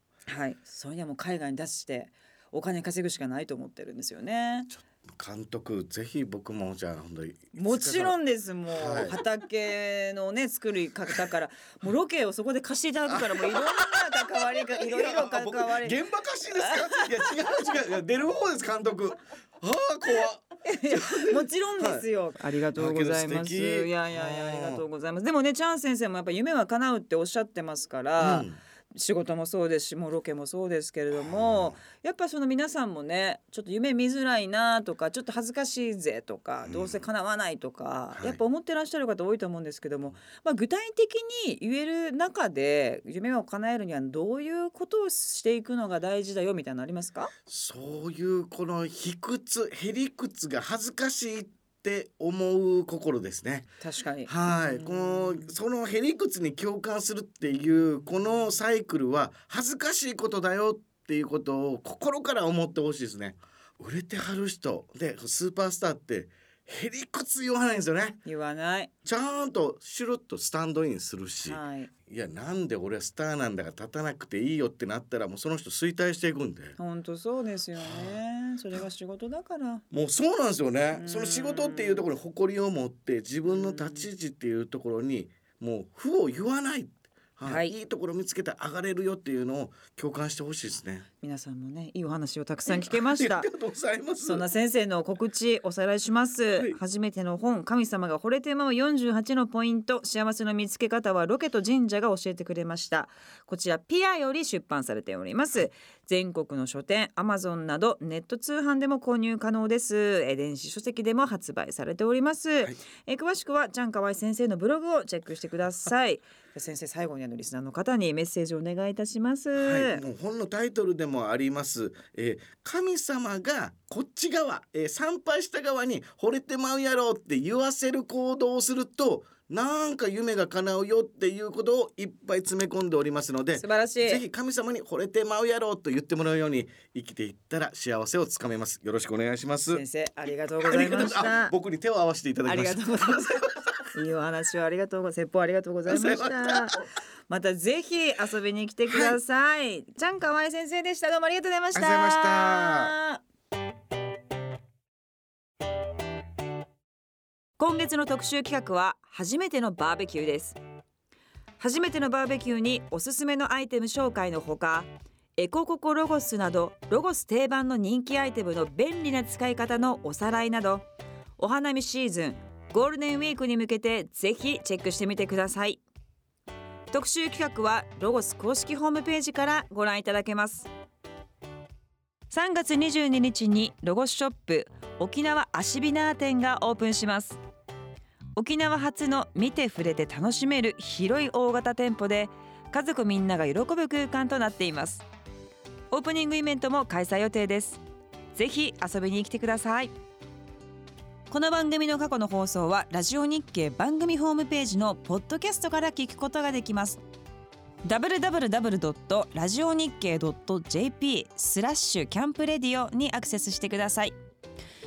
はい、それにはもう海外に出してお金稼ぐしかないと思ってるんですよね。監督ぜひ僕もじゃあ本当にもちろんんですもう、はい畑のね作り方からもうロケをそこで貸していただくからもういろんな関わり がいろいろ関わり現場貸しですかいや違う違ういや出る方です監督ああ怖っもちろんですよ、ありがとうございあまけどす素い敵やいやいやありがとうございますでもねチャン先生もやっぱ夢は叶うっておっしゃってますから、うん仕事もそうですしもうロケもそうですけれども、やっぱその皆さんもねちょっと夢見づらいなとかちょっと恥ずかしいぜとか、うんどうせ叶わないとか、はいやっぱ思ってらっしゃる方多いと思うんですけども、まあ、具体的に言える中で夢を叶えるにはどういうことをしていくのが大事だよみたいなのありますかそういうこの卑屈へりくつが恥ずかしいって思う心ですね。確かに。はい、うんこのそのへりくつに共感するっていうこのサイクルは恥ずかしいことだよっていうことを心から思ってほしいですね。売れてはる人でスーパースターってへりくつ言わないんですよね。言わない。ちゃんとシュルッとスタンドインするし、はいいやなんで俺はスターなんだから立たなくていいよってなったらもうその人衰退していくんで。本当そうですよね。それが仕事だから。もうそうなんですよねうんその仕事っていうところに誇りを持って自分の立ち位置っていうところにもう負を言わない、はいはいい、いところ見つけて上がれるよっていうのを共感してほしいですね。皆さんもね、いいお話をたくさん聞けましあたり。がとうございますそんな先生の告知おさらいします、はい初めての本神様が惚れてまう48のポイント幸せの見つけ方はロケと神社が教えてくれましたこちらピアより出版されております全国の書店アマゾンなどネット通販でも購入可能ですえー電子書籍でも発売されております、いえー詳しくはちゃんかわい先生のブログをチェックしてください先生最後にあのリスナーの方にメッセージをお願いいたします、はい、もう本のタイトルでもあります、えー神様がこっち側、えー参拝した側に惚れてまうやろって言わせる行動をするとなんか夢が叶うよっていうことをいっぱい詰め込んでおりますので素晴らしいぜひ神様に惚れてまうやろうと言ってもらうように生きていったら幸せをつかめますよろしくお願いします先生ありがとうございましあた僕に手を合わせていただあきりまがしとうたございます。いいお話をありがとうご説 法ありがとうございました。またぜひ遊びに来てください。ちゃんかわい先生でした。どうもありがとうございました。ありがとうござ今月の特集企画は初めてのバーベキューです。初めてのバーベキューにおすすめのアイテム紹介のほか。エコココロゴスなどロゴス定番の人気アイテムの便利な使い方のおさらいなどお花見シーズンゴールデンウィークに向けてぜひチェックしてみてください特集企画はロゴス公式ホームページからご覧いただけます3月22日にロゴスショップ沖縄アシビナー店がオープンします沖縄初の見て触れて楽しめる広い大型店舗で家族みんなが喜ぶ空間となっていますオープニングイベントも開催予定ですぜひ遊びに来てくださいこの番組の過去の放送はラジオ日経番組ホームページのポッドキャストから聞くことができます www.radionickei.jp スラッシュキャンプレディオにアクセスしてください